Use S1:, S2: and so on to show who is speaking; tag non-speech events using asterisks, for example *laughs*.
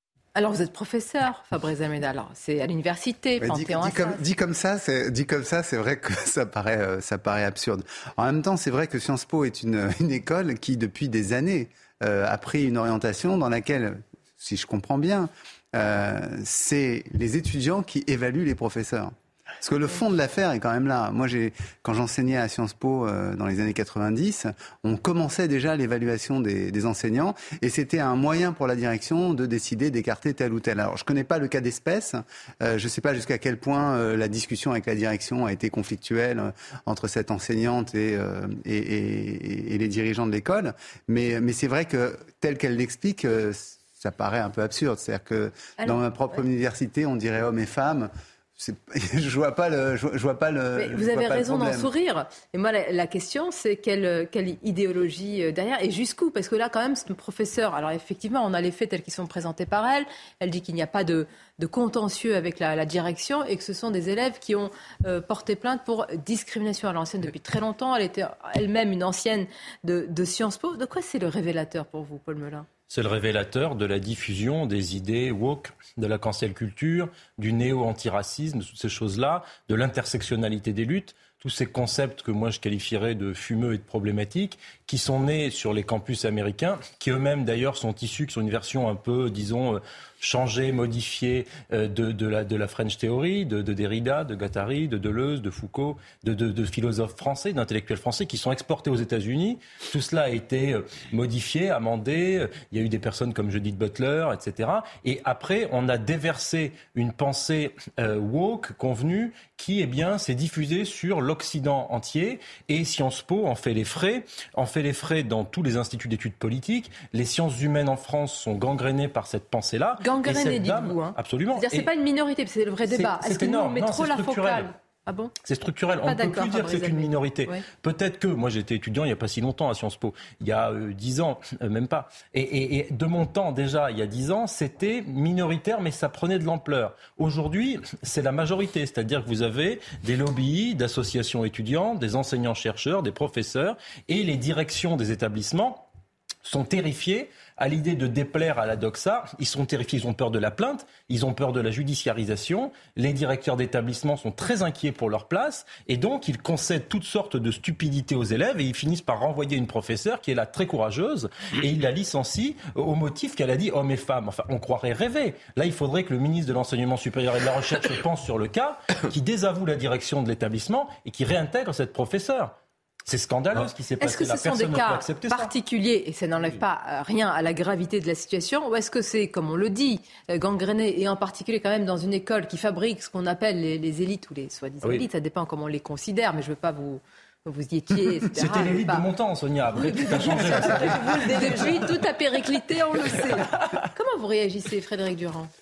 S1: Alors vous êtes professeur, Fabrice Almeida. Alors c'est à l'université,
S2: dit, comme, dit, comme, ça, c'est dit comme ça, c'est vrai que *laughs* ça paraît, euh, ça paraît absurde. En même temps, c'est vrai que Sciences Po est une, *laughs* une école qui, depuis des années, euh, a pris une orientation dans laquelle si je comprends bien, euh, c'est les étudiants qui évaluent les professeurs. Parce que le fond de l'affaire est quand même là. Moi, j'ai, quand j'enseignais à Sciences Po euh, dans les années 90, on commençait déjà l'évaluation des, des, enseignants et c'était un moyen pour la direction de décider d'écarter tel ou tel. Alors, je connais pas le cas d'espèce. Euh, je sais pas jusqu'à quel point euh, la discussion avec la direction a été conflictuelle euh, entre cette enseignante et, et, et, et les dirigeants de l'école. Mais, mais c'est vrai que tel qu'elle l'explique, ça paraît un peu absurde. C'est-à-dire que dans ma propre université, on dirait hommes et femmes. *laughs* je vois pas le, je vois, pas le.
S1: vous avez raison d'en sourire. Et moi, la, question, c'est quelle, quelle, idéologie euh, derrière et jusqu'où? Parce que là, quand même, ce professeur. Alors effectivement, on a les faits tels qu'ils sont présentés par elle. Elle dit qu'il n'y a pas de, de contentieux avec la, direction et que ce sont des élèves qui ont euh, porté plainte pour discrimination à l'ancienne depuis très longtemps. Elle était elle-même une ancienne de, de Sciences Po. De quoi c'est le révélateur pour vous, Paul Melun?
S3: C'est le révélateur de la diffusion des idées woke, de la cancel culture, du néo-antiracisme, toutes ces choses-là, de l'intersectionnalité des luttes, tous ces concepts que moi je qualifierais de fumeux et de problématiques, qui sont nés sur les campus américains, qui eux-mêmes d'ailleurs sont issus, qui sont une version un peu, disons, euh, changé, modifié euh, de, de, la, de la French Theory, de, de Derrida, de Guattari, de Deleuze, de Foucault, de, de philosophes français, d'intellectuels français qui sont exportés aux États-Unis. Tout cela a été euh, modifié, amendé. Il y a eu des personnes comme Judith Butler, etc. Et après, on a déversé une pensée euh, woke, convenue, qui, eh bien, s'est diffusée sur l'Occident entier. Et Sciences Po en fait les frais, en fait les frais dans tous les instituts d'études politiques. Les sciences humaines en France sont gangrénées par cette pensée-là
S1: dites-vous. Hein.
S3: Absolument.
S1: C'est-à-dire, c'est pas une minorité, c'est le vrai débat. Est-ce que nous, on met trop la focale Ah bon
S3: C'est structurel. On ne peut plus dire que c'est une minorité. Peut-être que, moi j'étais étudiant il n'y a pas si longtemps à Sciences Po, il y a euh, dix ans, euh, même pas. Et, de mon temps déjà, il y a dix ans, c'était minoritaire, mais ça prenait de l'ampleur. Aujourd'hui, c'est la majorité, c'est-à-dire que vous avez des lobbies d'associations étudiantes, des enseignants-chercheurs, des professeurs, et les directions des établissements sont terrifiés à l'idée de déplaire à la doxa. Ils sont terrifiés, ils ont peur de la plainte, ils ont peur de la judiciarisation. Les directeurs d'établissement sont très inquiets pour leur place et donc ils concèdent toutes sortes de stupidités aux élèves et ils finissent par renvoyer une professeure qui est là très courageuse et ils la licencient au motif qu'elle a dit hommes et femmes. Enfin, on croirait rêver. Là, il faudrait que le ministre de l'Enseignement supérieur et de la Recherche pense sur le cas, qui désavoue la direction de l'établissement et qui réintègre cette professeure. C'est scandaleux ce qui s'est passé.
S1: Est-ce que ce sont des cas particuliers et ça n'enlève pas euh, rien à la gravité de la situation ou est-ce que c'est, comme on le dit, euh, gangréné et en particulier quand même dans une école qui fabrique ce qu'on appelle les, élites ou les soi-disant élites, ça dépend comment on les considère, mais je ne veux pas vous vous y étiez,
S3: C'était l'élite de mon temps, Sonia. Après, tout a changé. *laughs*
S1: Depuis, tout a périclité, on le sait. Comment vous réagissez, Frédéric Durand?